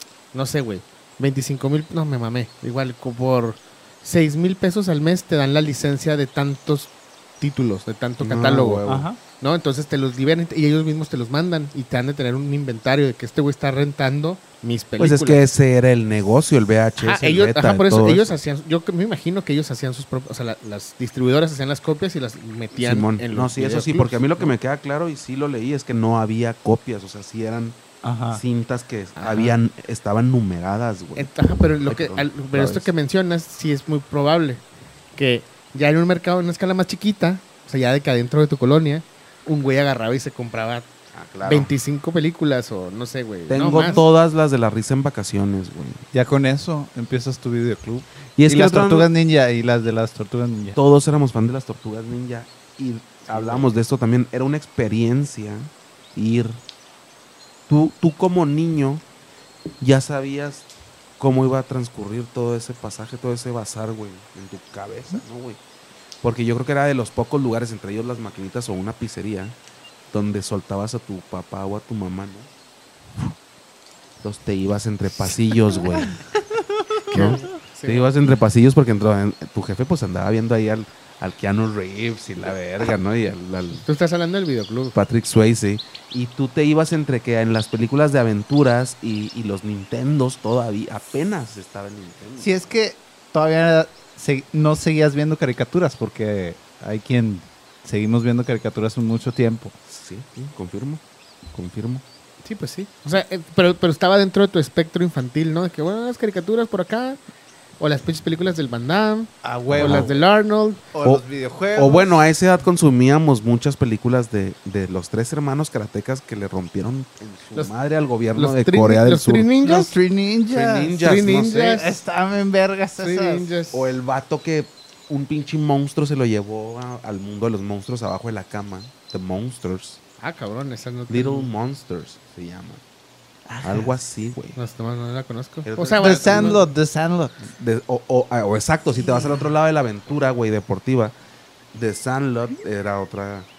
no sé, güey, 25 mil, no me mamé, igual co- por 6 mil pesos al mes te dan la licencia de tantos títulos, de tanto No, catálogo. güey. Ajá. ¿no? Entonces te los liberan y te- y ellos mismos te los mandan y te han de tener un inventario de que este güey está rentando mis películas. Pues es que ese era el negocio, el VHS. Ajá, el ellos, beta, ajá, por eso, todo ellos eso. hacían, yo que- me imagino que ellos hacían sus propios, o sea, la- las distribuidoras hacían las copias y las metían Simón. en los no, sí, eso sí, videoclips. porque a mí lo que me queda claro y sí lo leí es que no había copias, o sea, sí eran Ajá. cintas que Ah. Ajá. habían estaban numeradas, güey. Et- ajá, pero lo Ay, que, perdón, al- otra pero esto vez. que mencionas sí es muy probable que ya en un mercado en una escala más chiquita, o sea, ya de que adentro de tu colonia, un güey agarraba y se compraba Ah, claro. 25 películas o no sé, güey. no Tengo más. todas las de la risa en vacaciones, güey. Ya con eso empiezas tu videoclub. Y Y, es que las otra- tortugas ninja y las de las tortugas ninja. todos éramos fan de las tortugas ninja y hablamos de esto también. Era una experiencia ir. Tú, tú como niño ya sabías cómo iba a transcurrir todo ese pasaje, todo ese bazar, güey, en tu cabeza, ¿no, güey? Porque yo creo que era de los pocos lugares, entre ellos las maquinitas o una pizzería, donde soltabas a tu papá o a tu mamá, ¿no? Entonces te ibas entre pasillos, güey. ¿no? Sí, Te ibas entre pasillos porque entró- tu jefe pues andaba viendo ahí al, al Keanu Reeves y la verga, ¿no? Y al, al Tú estás hablando del videoclub. Patrick Swayze. Y tú te ibas entre que en las películas de aventuras y, y los Nintendos todavía, apenas estaba el Nintendo. Si es que todavía se- no seguías viendo caricaturas, porque hay quien seguimos viendo caricaturas un mucho tiempo. Sí, sí, confirmo, confirmo. Sí, pues sí. O sea, eh, pero, pero estaba dentro de tu espectro infantil, ¿no? De que, bueno, las caricaturas por acá, o las pinches películas del Van Damme, A o las del Arnold. O, los videojuegos. O bueno, a esa edad consumíamos muchas películas de, de los tres hermanos karatecas que le rompieron en su Los- madre al gobierno Los de Three- Corea del los Sur. Three Los Ninjas. Three Ninjas. Three Ninjas, Three no sé. Ninjas. Estaban en vergas Three esas. Ninjas. O el vato que un pinche monstruo se lo llevó a- al mundo de los monstruos abajo de la cama. The Monsters. Ah, cabrón, esa no Little Monsters se llama. Ah, Algo así, güey. No, no, no la conozco. Pero- O sea, The bueno, no- Sandlot, The Sandlot. De- O, o- ah, o exacto, si te vas al otro lado de la aventura, güey, deportiva. The Sandlot era otra.